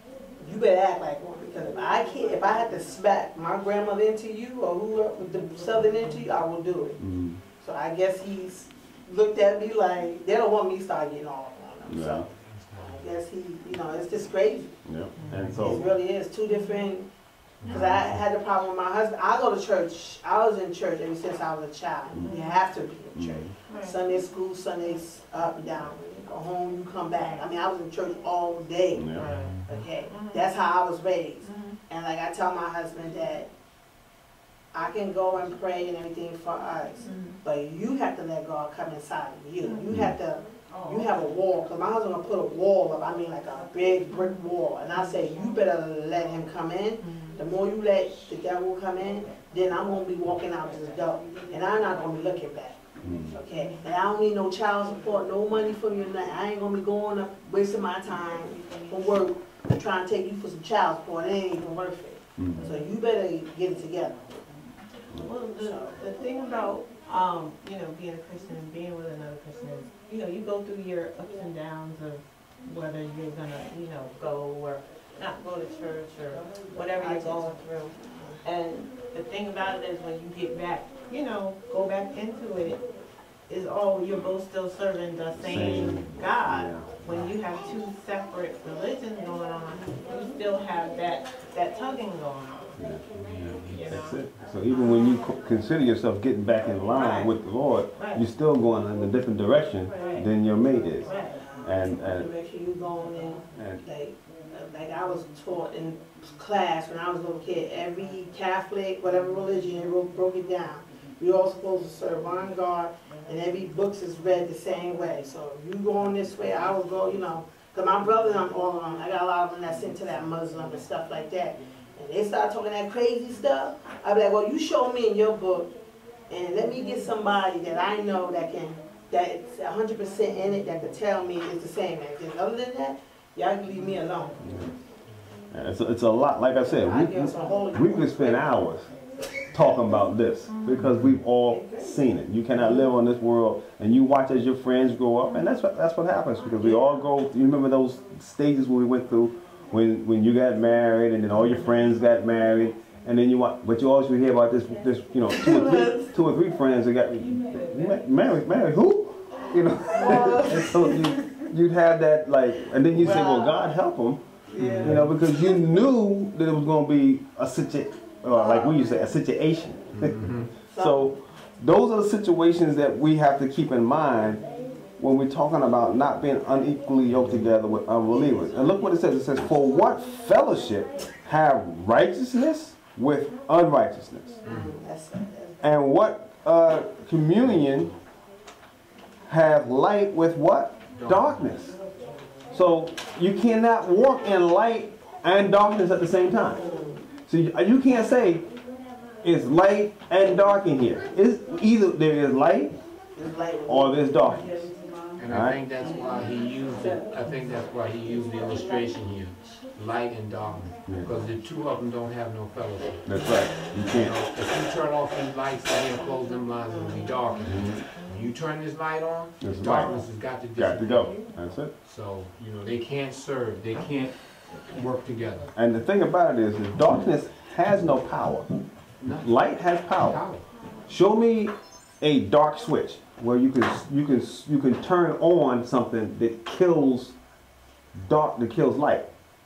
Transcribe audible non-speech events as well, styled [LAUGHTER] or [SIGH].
you better act like one because if I can't, if I had to smack my grandmother into you or whoever the Southern into you, I will do it. Mm. So I guess he's looked at me like they don't want me to start getting off on them. Yeah. So I guess he, you know, it's just crazy. Yeah, mm-hmm. And so It really is two different. Because I mm-hmm. had the problem with my husband. I go to church. I was in church ever since I was a child. Mm-hmm. You have to be in church. mm. Sunday school, Sundays up and down. You go home, you come back. I mean, I was in church all day. yeah. Okay, that's how I was raised. And like I tell my husband that I can go and pray and everything for us, mm-hmm. but you have to let God come inside of you. You mm-hmm. have to, oh. you have a wall, because my husband gonna put a wall up, I mean like a big brick wall. And I say, you better let him come in. The mm-hmm. more you let the devil come in, then I'm gonna be walking out this door. And I'm not gonna be looking back. Okay, and I don't need no child support, no money from you, nothing. I ain't gonna be going up, wasting my time from work, trying to take you for some child support, it ain't even worth it. So you better get it together. Well, the, the thing about, um, you know, being a Christian and being with another Christian is, you know, you go through your ups and downs of whether you're gonna, you know, go or not go to church or whatever you're going through. And the thing about it is when you get back, you know, go back into it, is all, you're both still serving the same Same, God. yeah. When you have two separate religions going on, you still have that, that tugging going on, Yeah. You That's know? it. So even when you consider yourself getting back in line Right. with the Lord, Right. you're still going in a different direction Right. than your mate is. And, You have to and, make sure you going in and, like, like I was taught in class when I was a little kid, every Catholic, whatever religion, they wrote, broke it down. We all supposed to serve one God, and every book is read the same way. So if you going this way, I will go, you know, cause my brothers, I'm all of them, I got a lot of them that's into that Muslim and stuff like that. And they start talking that crazy stuff, I be like, well, you show me in your book, and let me get somebody that I know that can, that's hundred percent in it, that can tell me it's the same And. Other than that, y'all can leave me alone. it's, it's a lot, like I said, I we, we could spend hours talking about this because we've all seen it. You cannot live on this world and you watch as your friends grow up, and that's what that's what happens because we all go. You remember those stages when we went through when when you got married and then all your friends got married. And then you want, but you always hear about this, this, you know, two or three, [LAUGHS] two or three friends that got ma- married, married who, you know, [LAUGHS] and so you, you'd have that like, and then you say, well, God help them, you know, because you knew that it was going to be a situ, uh, like we used to say, a situation. [LAUGHS] so those are the situations that we have to keep in mind when we're talking about not being unequally yoked together with unbelievers. And look what it says. It says, for what fellowship have righteousness with unrighteousness? And what uh, communion have light with what? Darkness. So you cannot walk in light and darkness at the same time. So you, you can't say it's light and dark in here. It's either there is light or there's darkness. And. I think that's why he used it, I think that's why he used the illustration here, light and darkness. Yeah. Because the two of them don't have no fellowship. That's right. You You can't. know, if you turn off these lights and then close them blinds, it'll be dark. When you turn this light on, That's right. darkness has got to Got to go. That's it. So, you know, they can't serve, they can't work together. And the thing about it is, is darkness has no power. Nothing. Light has power. Power. Show me a dark switch where you can you can you can turn on something that kills dark that kills light.